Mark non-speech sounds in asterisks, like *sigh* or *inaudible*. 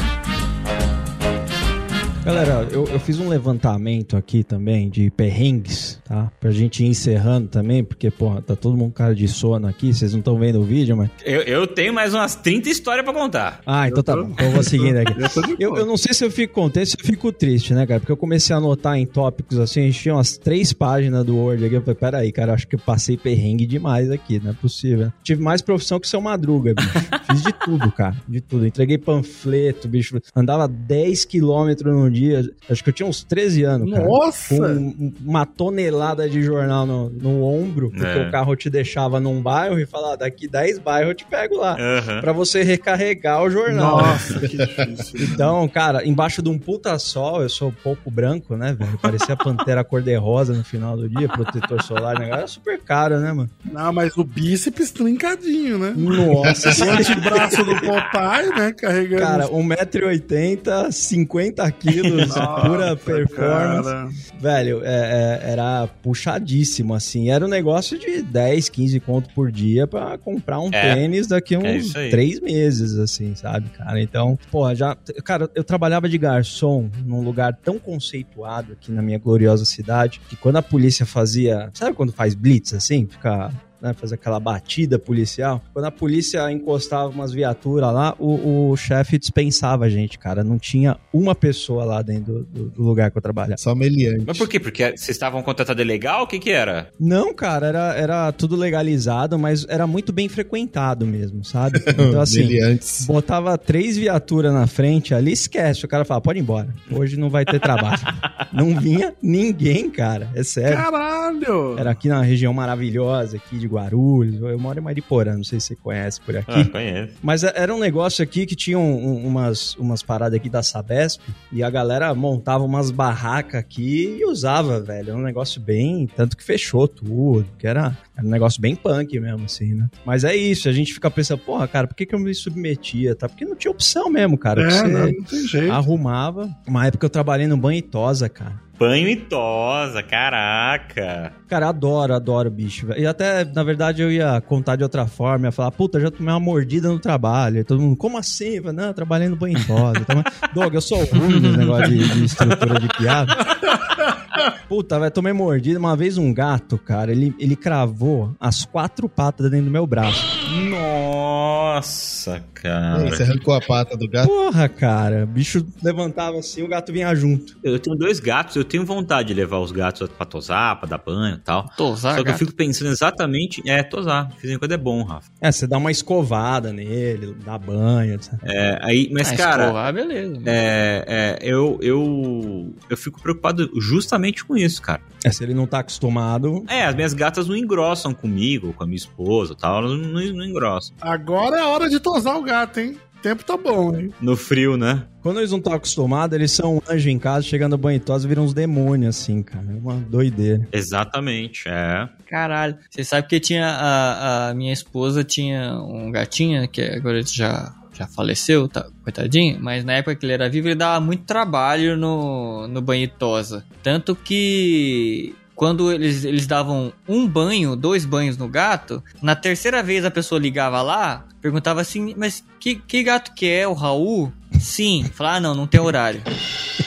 Galera, eu, eu fiz um levantamento aqui também de perrengues, tá? Pra gente ir encerrando também, porque, porra, tá todo mundo com cara de sono aqui, vocês não estão vendo o vídeo, mas... Eu, eu tenho mais umas 30 histórias pra contar. Ah, então tá bom, então eu vou seguindo aqui. *laughs* Eu Eu, não sei se eu fico contente, se eu fico triste, né, cara? Porque eu comecei a anotar em tópicos assim, a gente tinha umas três páginas do Word aqui. Eu falei, peraí, cara, acho que eu passei perrengue demais aqui, não é possível. Tive mais profissão que seu Madruga, bicho. Fiz de tudo, cara, de tudo. Entreguei panfleto, bicho. Andava 10 quilômetros no dia. Acho que eu tinha uns 13 anos, cara. Nossa! Com um- uma tonelada de jornal no, no ombro, porque É. o carro te deixava num bairro e falava, daqui 10 bairros eu te pego lá. Aham. Pra você recarregar o jornal. Nossa, que *laughs* difícil. Então, cara, embaixo de um puta sol, eu sou um pouco branco, né, velho? Parecia a pantera cor-de-rosa no final do dia, protetor solar, né? Era super caro, né, mano? Não, mas o bíceps trincadinho, né? Nossa, O antebraço do Popeye, né? Carregando. cara, 1,80m, 50 Nossa, pura performance. cara. Velho, é- é- era puxadíssimo, assim. Era um negócio de 10, 15 conto por dia pra comprar um É, tênis daqui a é uns aí. três meses, assim, sabe, cara? Então, pô, já. Cara, eu trabalhava de garçom num lugar tão conceituado aqui na minha gloriosa cidade que quando a polícia fazia. Sabe quando faz blitz, assim? Fica. Né, fazer aquela batida policial. Quando a polícia encostava umas viaturas lá, o, o chefe dispensava a gente, cara. Não tinha uma pessoa lá dentro do, do- lugar que eu trabalhava. Só meliante. Mas por quê? Porque vocês estavam contratando ilegal? O que que era? Não, cara, era, era tudo legalizado, mas era muito bem frequentado mesmo, sabe? Então, *laughs* assim, Meliantes. botava três viaturas na frente ali, esquece. O cara fala, pode ir embora. Hoje não vai ter trabalho. *laughs* não vinha ninguém, cara. É sério. Caralho! Era aqui na região maravilhosa, aqui de Guarulhos. Eu moro em Mariporã, não sei se você conhece por aqui. Ah, conheço. Mas é- era um negócio aqui que tinha um- um- umas, umas paradas aqui da Sabesp e a galera montava umas barracas aqui e usava, velho. Era um negócio bem. Tanto que fechou tudo, que era, era um negócio bem punk mesmo, assim, né? Mas é isso, a gente fica pensando, porra, cara, por que, que eu me submetia? Tá? Porque não tinha opção mesmo, cara. É, Você não, não tem jeito. arrumava. Uma época eu trabalhei no banho e tosa, cara. Banho e tosa, caraca. Cara, adoro, adoro bicho. E até, na verdade, eu ia contar de outra forma, ia falar, puta, já tomei uma mordida no trabalho. E todo mundo, como assim? Eu falei, não, eu trabalhei no banho em tosa. Então, *laughs* Doug, eu sou ruim nesse negócio de, de estrutura de piada. Puta, velho, tomei mordida. Uma vez um gato, cara, ele, ele cravou as quatro patas dentro do meu braço. Nossa, cara. Você arrancou a pata do gato. Porra, cara, o bicho levantava assim, o gato vinha junto. Eu tenho dois gatos, eu tenho vontade de levar os gatos pra tosar, pra dar banho e tal. Tosar, Só que eu gato. fico pensando exatamente. É, tosar. De vez em quando é bom, Rafa. É, você dá uma escovada nele, dá banho, etc. É, aí, mas, Ah, cara. escovar, beleza. É, é, eu, eu, eu fico preocupado justamente com isso, cara. É, se ele não tá acostumado, É, as minhas gatas não engrossam comigo, com a minha esposa e tal, elas não, não, não engrossam. Agora é a hora de tosar o gato, hein? O tempo tá bom, hein? No frio, né? Quando eles não estão acostumados, eles são um anjo em casa, chegando a banho e tosa, viram uns demônios, assim, cara. É uma doideira. Exatamente, é. Caralho. Você sabe que tinha a, a minha esposa tinha um gatinho que agora ele já já faleceu, tá, coitadinho, mas na época que ele era vivo ele dava muito trabalho no, no banho e tosa. Tanto que quando eles, eles davam um banho, dois banhos no gato, na terceira vez a pessoa ligava lá, perguntava assim, mas que, que gato que é, o Raul? Sim. Falava, ah, não, não tem horário. *laughs*